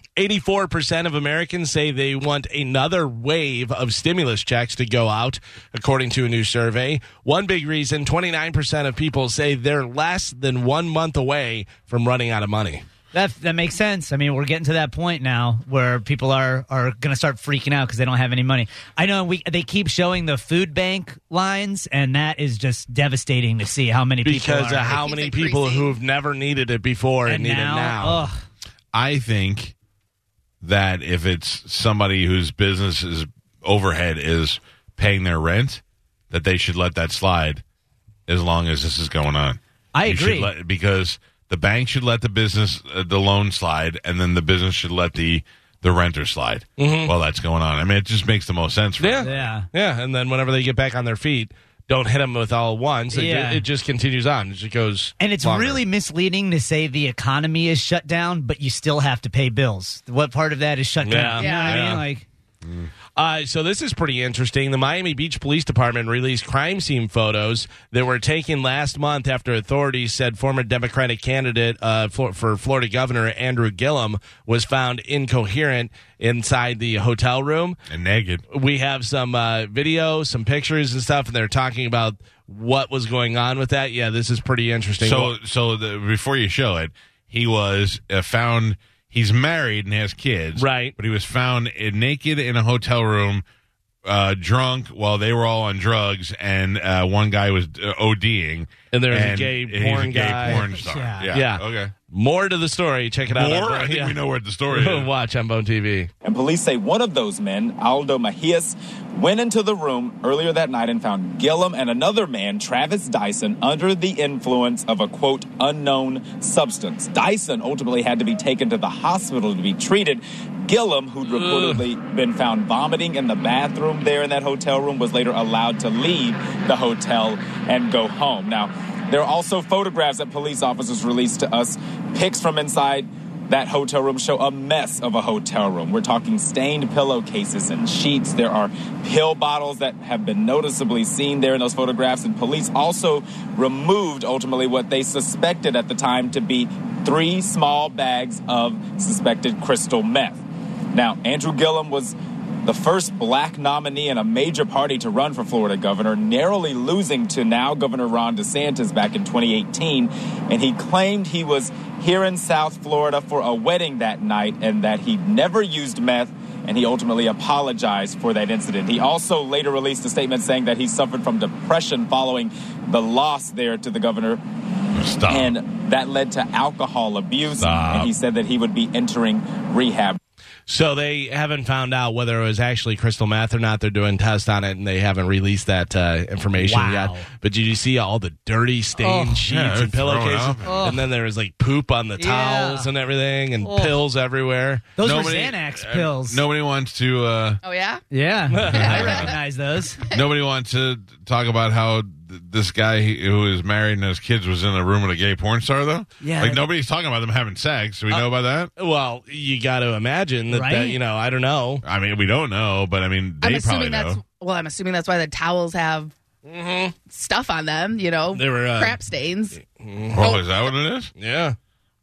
84% of Americans say they want another wave of stimulus checks to go out, according to a new survey. One big reason 29% of people say they're less than one month away from running out of money. That that makes sense. I mean, we're getting to that point now where people are are going to start freaking out because they don't have any money. I know we they keep showing the food bank lines, and that is just devastating to see how many Because people of are how keeps many people increasing. who've never needed it before and, and need now, it now. ugh, I think that if it's somebody whose business is overhead is paying their rent, that they should let that slide as long as this is going on. I You should agree. let- because the bank should let the business uh, the loan slide, and then the business should let the the renter slide while that's going on. I mean, it just makes the most sense. For Yeah. Mm-hmm. yeah. Yeah. And then whenever they get back on their feet, don't hit them with all at once. It, Yeah. it just continues on. It just goes. And it's longer. really misleading to say the economy is shut down, but you still have to pay bills. What part of that is shut Yeah. down? You know what Yeah. I mean? Like, Uh, so this is pretty interesting. The Miami Beach Police Department released crime scene photos that were taken last month after authorities said former Democratic candidate uh, for, for Florida Governor Andrew Gillum was found incoherent inside the hotel room and naked. we have some uh, video, some pictures and stuff, and they're talking about what was going on with that. Yeah, this is pretty interesting. So, so the, before you show it, he was uh, found. He's married and has kids, Right. But he was found uh, naked in a hotel room, uh, drunk while they were all on drugs, and uh, one guy was uh, ODing. And there's a and gay he's porn a gay guy. porn star. Yeah. Yeah. Yeah. Okay. more to the story. Check it out. on Or Bone- I think yeah. we know where the story is. Watch on Bone TV. And police say one of those men, Aldo Mejias, went into the room earlier that night and found Gillum and another man, Travis Dyson, under the influence of a quote, unknown substance. Dyson ultimately had to be taken to the hospital to be treated. Gillum, who'd reportedly been found vomiting in the bathroom there in that hotel room, was later allowed to leave the hotel and go home. Now, there are also photographs that police officers released to us, pics from inside that hotel room show a mess of a hotel room. We're talking stained pillowcases and sheets. There are pill bottles that have been noticeably seen there in those photographs. And police also removed ultimately what they suspected at the time to be three small bags of suspected crystal meth. Now, Andrew Gillum was the first black nominee in a major party to run for Florida governor, narrowly losing to now Governor Ron DeSantis back in 2018. And he claimed he was here in South Florida for a wedding that night and that he'd never used meth. And he ultimately apologized for that incident. He also later released a statement saying that he suffered from depression following the loss there to the governor Stop. and that led to alcohol abuse. Stop. And he said that he would be entering rehab. So they haven't found out whether it was actually crystal meth or not. They're doing tests on it, and they haven't released that uh, information Wow. yet. But did you see all the dirty stained Oh. sheets Yeah, and they're throwing pillowcases? up. And then there was like poop on the Yeah. towels and everything, and Oh. pills everywhere. Those Nobody- were Xanax uh, pills. Nobody wants to. Uh, Oh yeah. Yeah, I recognize those. nobody wants to talk about how th- this guy who is married and has kids was in a room with a gay porn star, though. Yeah, Like that- nobody's talking about them having sex. Do we know about that? Uh, Well, you got to imagine that, that Right? you know. I don't know. I mean, we don't know, but I mean, they I'm probably assuming that's know. well. I'm assuming that's why the towels have stuff on them. You know, Mm-hmm. They were, uh, crap stains. Mm-hmm. Oh, is that what it is? Yeah.